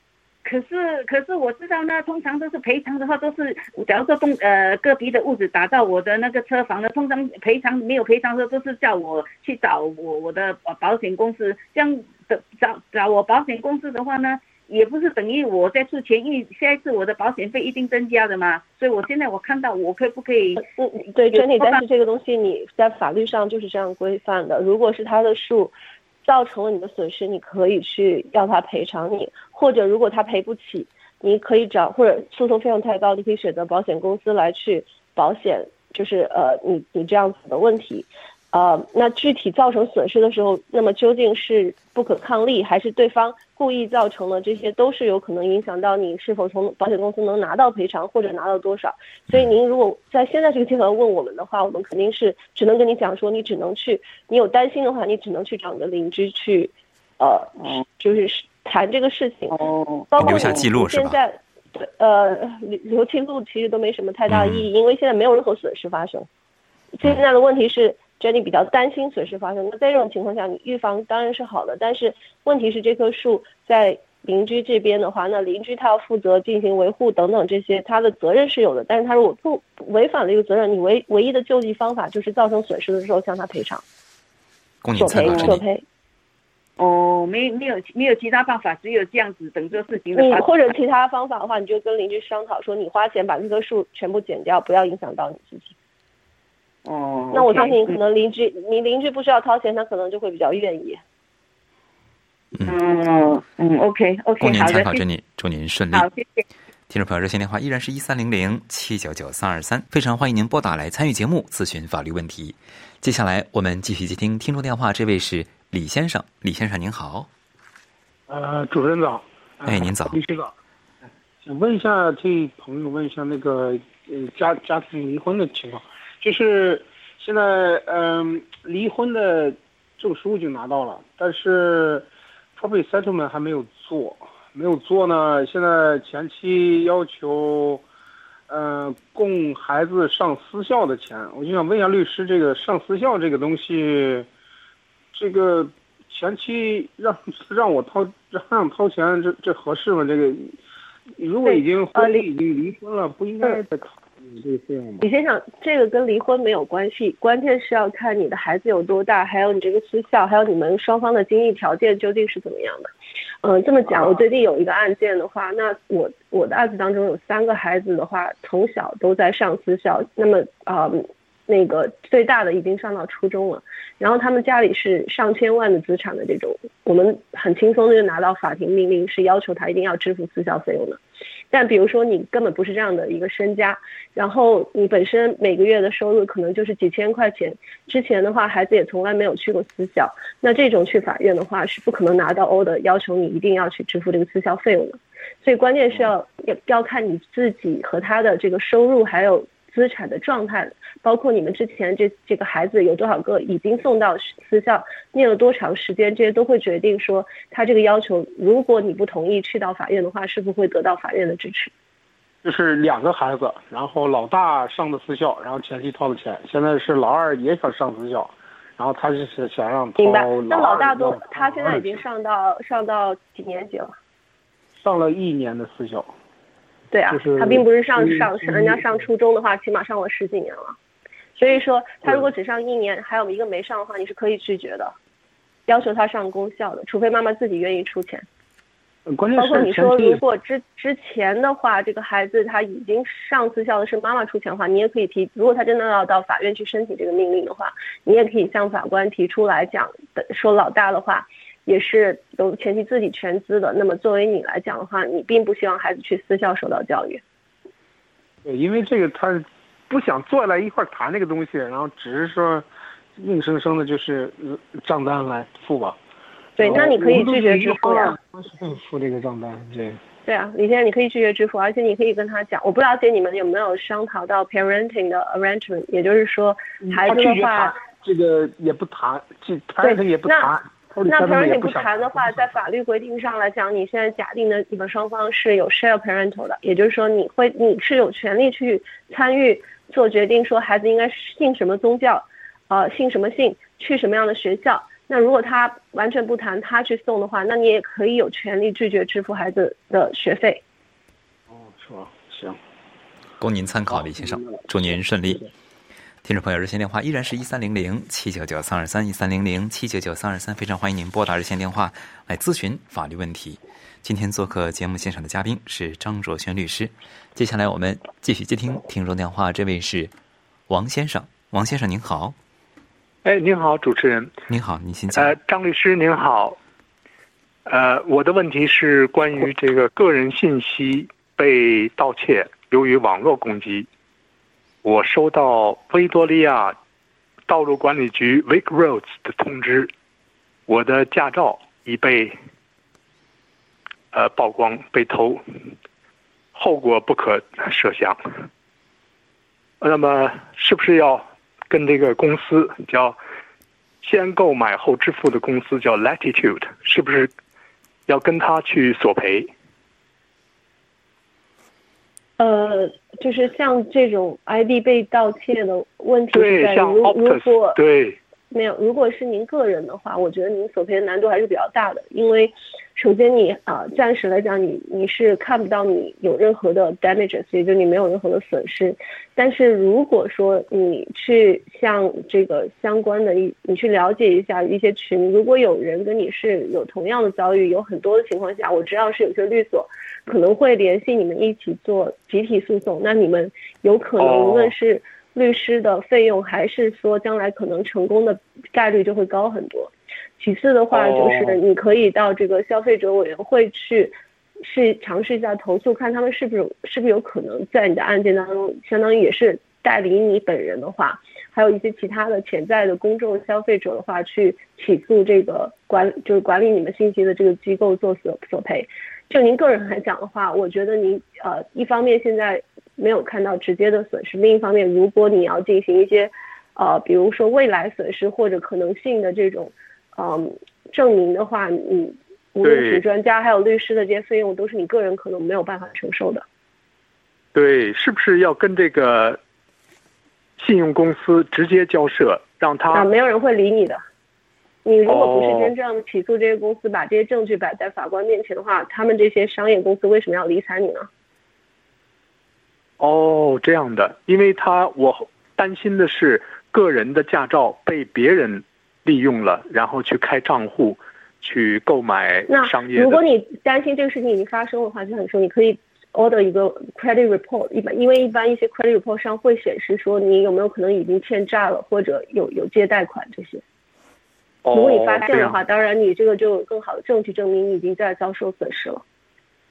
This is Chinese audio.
可是，可是我知道呢，通常都是赔偿的话，都是假如说东呃个别的屋子打到我的那个车房的，通常赔偿没有赔偿的都是叫我去找我我的保险公司，这样的找找我保险公司的话呢，也不是等于我在付钱，因为下一次我的保险费一定增加的嘛，所以我现在我看到我可不可以？嗯，对，整体但是这个东西你在法律上就是这样规范的，如果是他的树。造成了你的损失，你可以去要他赔偿你，或者如果他赔不起，你可以找或者诉讼费用太高，你可以选择保险公司来去保险，就是呃你你这样子的问题。呃，那具体造成损失的时候，那么究竟是不可抗力，还是对方故意造成的？这些都是有可能影响到你是否从保险公司能拿到赔偿，或者拿到多少。所以您如果在现在这个阶段问我们的话，我们肯定是只能跟你讲说，你只能去，你有担心的话，你只能去找你的邻居去，呃，就是谈这个事情。哦，留下记录是吧？现在，呃，留留记录其实都没什么太大的意义，因为现在没有任何损失发生。现在的问题是。Jenny 比较担心损失发生，那在这种情况下，你预防当然是好的，但是问题是这棵树在邻居这边的话，那邻居他要负责进行维护等等这些，他的责任是有的，但是他如果不违反了一个责任，你唯唯一的救济方法就是造成损失的时候向他赔偿，索赔索赔。哦，没没有没有其他办法，只有这样子等这事情的你或者其他方法的话，你就跟邻居商讨说，你花钱把这棵树全部剪掉，不要影响到你自己。哦，那我相信可能邻居，你邻居不需要掏钱，他可能就会比较愿意。嗯嗯，OK OK，供您参考，祝您祝您顺利。好，谢谢。听众朋友，热线电话依然是一三零零七九九三二三，非常欢迎您拨打来参与节目咨询法律问题。接下来我们继续接听听众电话，这位是李先生，李先生您好。呃，主持人早。哎，您早。律师早。想问一下，替朋友问一下那个呃家家庭离婚的情况。就是现在，嗯，离婚的证书已经拿到了，但是 property settlement 还没有做，没有做呢。现在前妻要求，嗯，供孩子上私校的钱，我就想问一下律师，这个上私校这个东西，这个前妻让让我掏让让掏钱，这这合适吗？这个如果已经婚已经离婚了，不应该再掏。李先生，这个跟离婚没有关系，关键是要看你的孩子有多大，还有你这个私校，还有你们双方的经济条件究竟是怎么样的。嗯，这么讲，我最近有一个案件的话，那我我的案子当中有三个孩子的话，从小都在上私校，那么啊，那个最大的已经上到初中了，然后他们家里是上千万的资产的这种，我们很轻松的就拿到法庭命令，是要求他一定要支付私校费用的。但比如说你根本不是这样的一个身家，然后你本身每个月的收入可能就是几千块钱，之前的话孩子也从来没有去过私校，那这种去法院的话是不可能拿到 order 要求你一定要去支付这个私校费用的，所以关键是要要要看你自己和他的这个收入还有。资产的状态，包括你们之前这这个孩子有多少个已经送到私校，念了多长时间，这些都会决定说他这个要求，如果你不同意去到法院的话，是不会得到法院的支持。就是两个孩子，然后老大上的私校，然后前期掏的钱，现在是老二也想上私校，然后他就是想让明白。那老大都他现在已经上到上到几年级了？上了一年的私校。对啊，他并不是上上上人家上初中的话，起码上了十几年了。所以说，他如果只上一年，还有一个没上的话，你是可以拒绝的，要求他上公校的，除非妈妈自己愿意出钱。关键包括你说，如果之之前的话，这个孩子他已经上私校的是妈妈出钱的话，你也可以提。如果他真的要到法院去申请这个命令的话，你也可以向法官提出来讲，说老大的话。也是由前期自己全资的。那么作为你来讲的话，你并不希望孩子去私校受到教育。对，因为这个他不想坐下来一块谈这个东西，然后只是说硬生生的就是账单来付吧。对，那你可以拒绝支付呀。付这个账单，对。对啊，李先生，你可以拒绝支付，而且你可以跟他讲，我不了解你们有没有商讨到 parenting 的 arrangement，也就是说孩子的话，这个也不谈，这 parenting 也不谈。那他说他们也 parenting 不谈的话，在法律规定上来讲，你现在假定的你们双方是有 share parental 的，也就是说你会你是有权利去参与做决定，说孩子应该信什么宗教，呃，信什么信，去什么样的学校。那如果他完全不谈，他去送的话，那你也可以有权利拒绝支付孩子的学费。哦，是吧？行，供您参考，李先生祝您顺利。听众朋友，热线电话依然是一三零零七九九三二三一三零零七九九三二三，非常欢迎您拨打热线电话来咨询法律问题。今天做客节目现场的嘉宾是张卓轩律师。接下来我们继续接听听众电话，这位是王先生，王先生您好，哎，您好，主持人。您好，您请讲。呃，张律师您好。呃，我的问题是关于这个个人信息被盗窃，由于网络攻击，我收到维多利亚道路管理局 Vic Roads 的通知，我的驾照已被呃曝光被偷，后果不可设想。那么，是不是要跟这个公司叫先购买后支付的公司叫 Latitude，是不是要跟他去索赔？呃，就是像这种 ID 被盗窃的问题在如如果对，没有，如果是您个人的话，我觉得您索赔的难度还是比较大的，因为首先你啊、暂时来讲你你是看不到你有任何的 damages，也就是你没有任何的损失。但是如果说你去向这个相关的一，你去了解一下一些群，如果有人跟你是有同样的遭遇，有很多的情况下，我知道是有些律所可能会联系你们一起做集体诉讼，那你们有可能无论是律师的费用，还是说将来可能成功的概率就会高很多。其次的话，就是你可以到这个消费者委员会去试尝试一下投诉，看他们是不是是不是有可能在你的案件当中，相当于也是代理你本人的话，还有一些其他的潜在的公众消费者的话，去起诉这个管就是管理你们信息的这个机构做索索赔。就您个人来讲的话，我觉得您呃一方面现在没有看到直接的损失，另一方面如果你要进行一些呃比如说未来损失或者可能性的这种嗯、证明的话，你无论是专家还有律师的这些费用都是你个人可能没有办法承受的。对，是不是要跟这个信用公司直接交涉，让他啊，没有人会理你的。你如果不哦是真正起诉这些公司，把这些证据摆在法官面前的话，他们这些商业公司为什么要理睬你呢？哦这样的？因为他我担心的是个人的驾照被别人利用了，然后去开账户，去购买那商业的。如果你担心这个事情已经发生的话，就很说你可以 order 一个 credit report，一般因为一般一些 credit report 上会显示说你有没有可能已经欠债了，或者有有借贷款这些。哦如果你发现的话，当然你这个就有更好的证据证明你已经在遭受损失了。